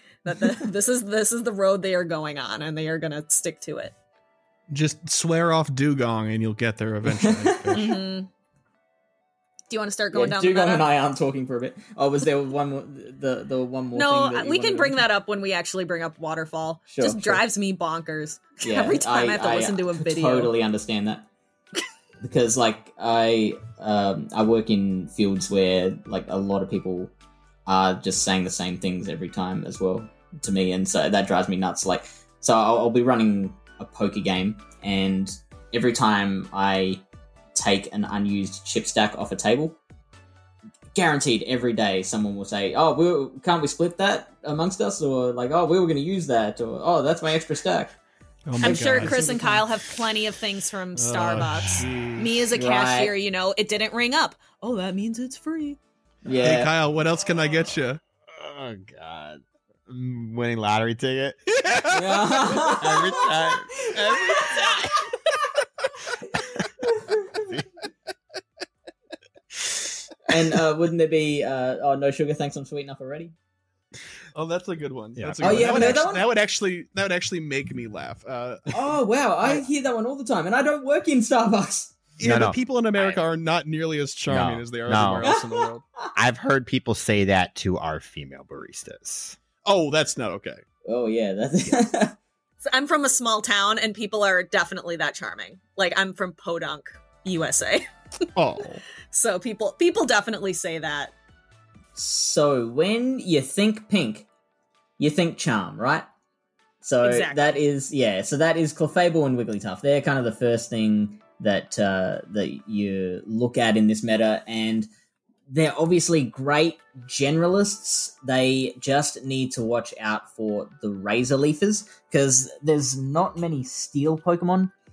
that the, this is this is the road they are going on, and they are going to stick to it. Just swear off Dugong and you'll get there eventually. Mhm. Do you want to start going yeah, down the Dugong meta? and I aren't talking for a bit. Oh, was there one more? The the one more. No, thing we can bring mention? that up when we actually bring up Waterfall. Sure, Just sure. drives me bonkers Yeah, every time I, have to listen to a video. Totally understand that because like I um, I work in fields where like a lot of people are just saying the same things every time as well to me, and so that drives me nuts. Like so, I'll, I'll be running a poker game, and every time I take an unused chip stack off a table. Guaranteed, every day someone will say, "Oh, we can't we split that amongst us?" Or like, "Oh, we were going to use that," or "Oh, that's my extra stack." Oh my I'm sure Chris and Kyle have plenty of things from oh, Starbucks. jeez. Me as a Right. cashier, you know, it didn't ring up. Oh, that means it's free. Yeah, Hey Kyle, what else can I get you? Oh God, winning lottery ticket Yeah. every time. Every time. and uh, wouldn't there be uh, oh no sugar thanks I'm sweet enough already? Oh, that's a good one. Yeah. That's a Oh, good you one. haven't That, heard would that actually, one? that would actually that would actually make me laugh. Uh, Oh wow, I hear that one all the time, and I don't work in Starbucks. yeah, No, but no. people in America I- are not nearly as charming No, as they are no. everywhere else in the world. I've heard people say that to our female baristas. Oh, that's not okay. Oh yeah, that's So I'm from a small town, and people are definitely that charming. Like I'm from Podunk, USA. Oh, So people people definitely say that. so. When you think pink, you think charm, right? So Exactly. that is yeah. So that is Clefable and Wigglytuff. They're kind of the first thing that uh, that you look at in this meta, and they're obviously great generalists. They just need to watch out for the Razor Leafers because there's not many steel Pokemon